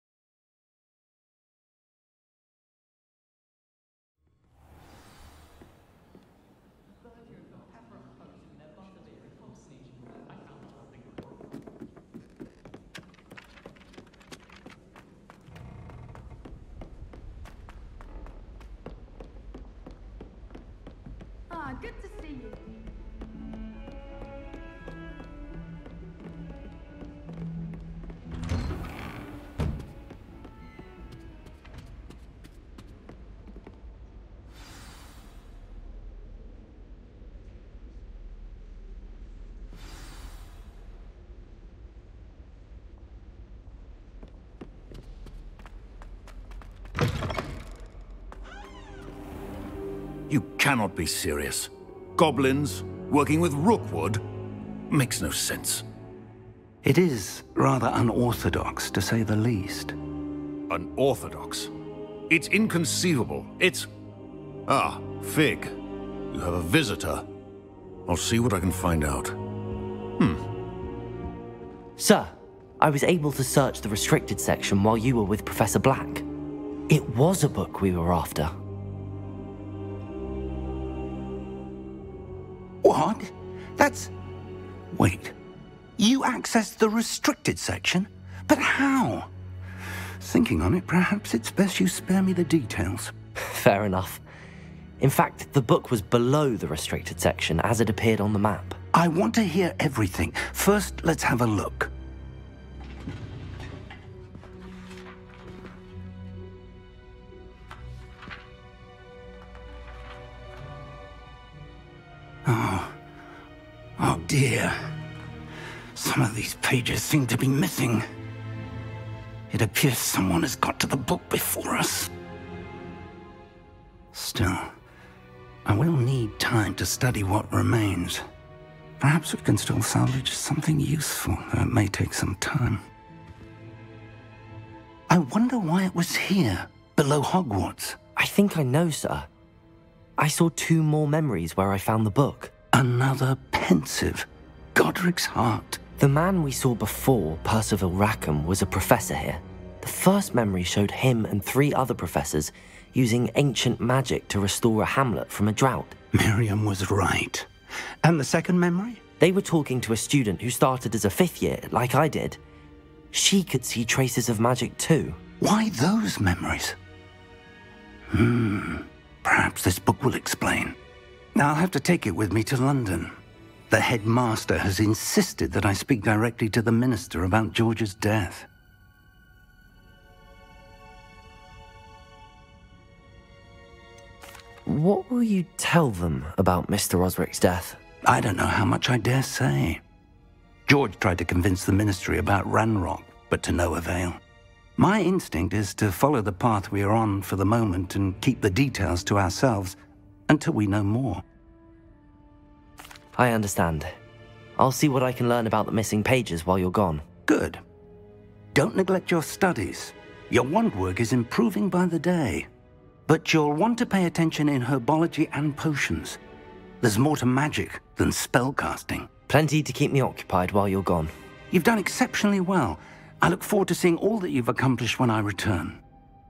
good to see you. You cannot be serious. Goblins working with Rookwood makes no sense. It is rather unorthodox, to say the least. Unorthodox? It's inconceivable. It's... Ah, Fig. You have a visitor. I'll see what I can find out. Hmm. Sir, I was able to search the restricted section while you were with Professor Black. It was a book we were after. You accessed the restricted section? But how? Thinking on it, perhaps it's best you spare me the details. Fair enough. In fact, the book was below the restricted section as it appeared on the map. I want to hear everything. First, let's have a look. Some of these pages seem to be missing. It appears someone has got to the book before us. Still, I will need time to study what remains. Perhaps we can still salvage something useful, though it may take some time. I wonder why it was here, below Hogwarts. I think I know, sir. I saw two more memories where I found the book. Another Pensieve. Godric's heart. The man we saw before, Percival Rackham, was a professor here. The first memory showed him and three other professors using ancient magic to restore a hamlet from a drought. Miriam was right. And the second memory? They were talking to a student who started as a fifth year, like I did. She could see traces of magic too. Why those memories? Hmm. Perhaps this book will explain. Now I'll have to take it with me to London. The headmaster has insisted that I speak directly to the minister about George's death. What will you tell them about Mr. Osric's death? I don't know how much I dare say. George tried to convince the ministry about Ranrock, but to no avail. My instinct is to follow the path we are on for the moment and keep the details to ourselves until we know more. I understand. I'll see what I can learn about the missing pages while you're gone. Good. Don't neglect your studies. Your wand work is improving by the day. But you'll want to pay attention in herbology and potions. There's more to magic than spellcasting. Plenty to keep me occupied while you're gone. You've done exceptionally well. I look forward to seeing all that you've accomplished when I return.